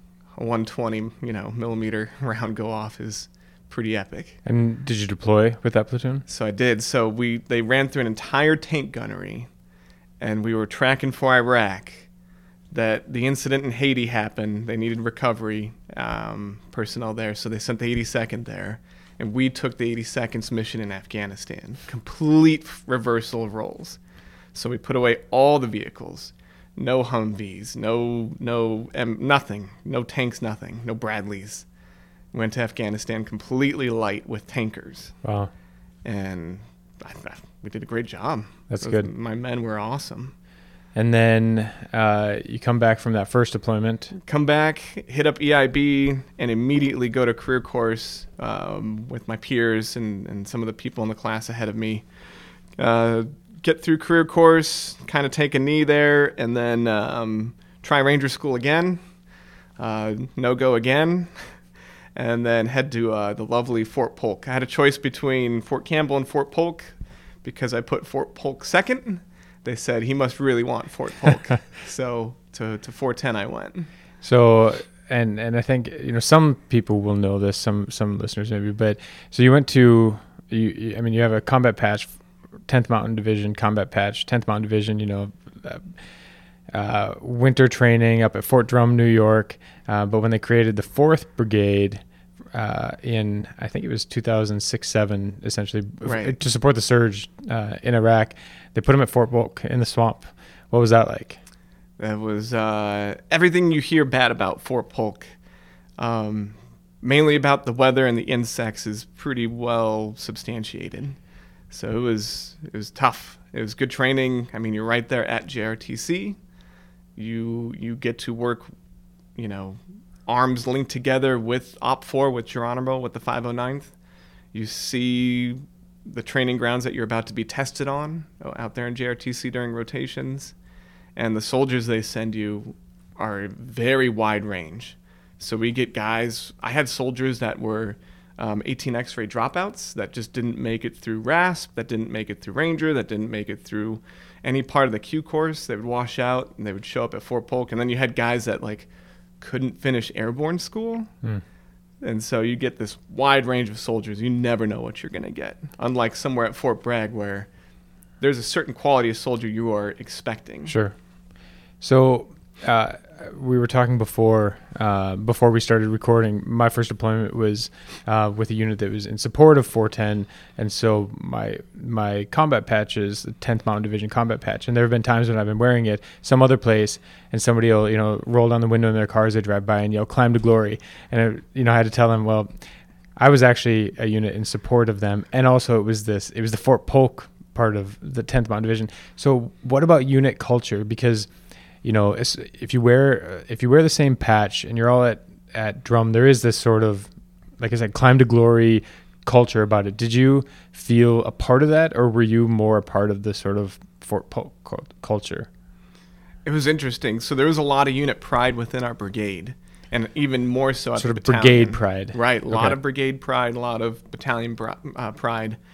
a 120, you know, millimeter round go off is pretty epic. And did you deploy with that platoon? So I did. So we they ran through an entire tank gunnery, and we were tracking for Iraq. That the incident in Haiti happened. They needed recovery um, personnel there, so they sent the 82nd there, and we took the 82nd's mission in Afghanistan. Complete reversal of roles. So we put away all the vehicles, no Humvees, no no um, nothing, no tanks, nothing, no Bradleys. Went to Afghanistan completely light with tankers. Wow. And I, I, we did a great job. That's Those- good. My men were awesome. And then uh, you come back from that first deployment. Come back, hit up EIB, and immediately go to career course um, with my peers and, and some of the people in the class ahead of me. Uh, get through career course, kind of take a knee there, and then um, try Ranger School again. Uh, no go again. And then head to uh, the lovely Fort Polk. I had a choice between Fort Campbell and Fort Polk because I put Fort Polk second. They said he must really want Fort Polk. so to, to 410 I went. So and and I think you know some people will know this, some some listeners maybe, but so you went to you, I mean you have a combat patch, 10th Mountain Division combat patch, 10th Mountain Division, you know. Uh, uh, winter training up at Fort Drum, New York. Uh, but when they created the Fourth Brigade uh, in, I think it was 2006 7, essentially Right. to support the surge uh, in Iraq, they put them at Fort Polk in the swamp. What was that like? That was uh, everything you hear bad about Fort Polk. Um, mainly about the weather and the insects is pretty well substantiated. So it was it was tough. It was good training. I mean, you're right there at JRTC. You you get to work, you know, arms linked together with OPFOR with Geronimo with the 509th. You see the training grounds that you're about to be tested on uh, out there in JRTC during rotations and the soldiers they send you are very wide range. So we get guys. I had soldiers that were um, 18 X-ray dropouts that just didn't make it through RASP, that didn't make it through Ranger, that didn't make it through any part of the Q course. They would wash out and they would show up at Fort Polk, and then you had guys that like couldn't finish airborne school. Hmm. And so you get this wide range of soldiers. You never know what you're going to get. Unlike somewhere at Fort Bragg where there's a certain quality of soldier you are expecting. Sure. So uh, we were talking before uh, before we started recording. My first deployment was uh, with a unit that was in support of 410, and so my my combat patch is the 10th Mountain Division combat patch. And there have been times when I've been wearing it some other place, and somebody will you know roll down the window in their car as they drive by and yell "Climb to glory!" And it, you know I had to tell them, well, I was actually a unit in support of them, and also it was this it was the Fort Polk part of the 10th Mountain Division. So what about unit culture? Because you know, if you wear if you wear the same patch and you're all at at drum, there is this sort of like I said, climb to glory culture about it. Did you feel a part of that, or were you more a part of the sort of Fort Polk culture? It was interesting. So there was a lot of unit pride within our brigade, and even more so at Sort the of battalion. brigade pride. Right, a lot Okay. of brigade pride, a lot of battalion uh, pride,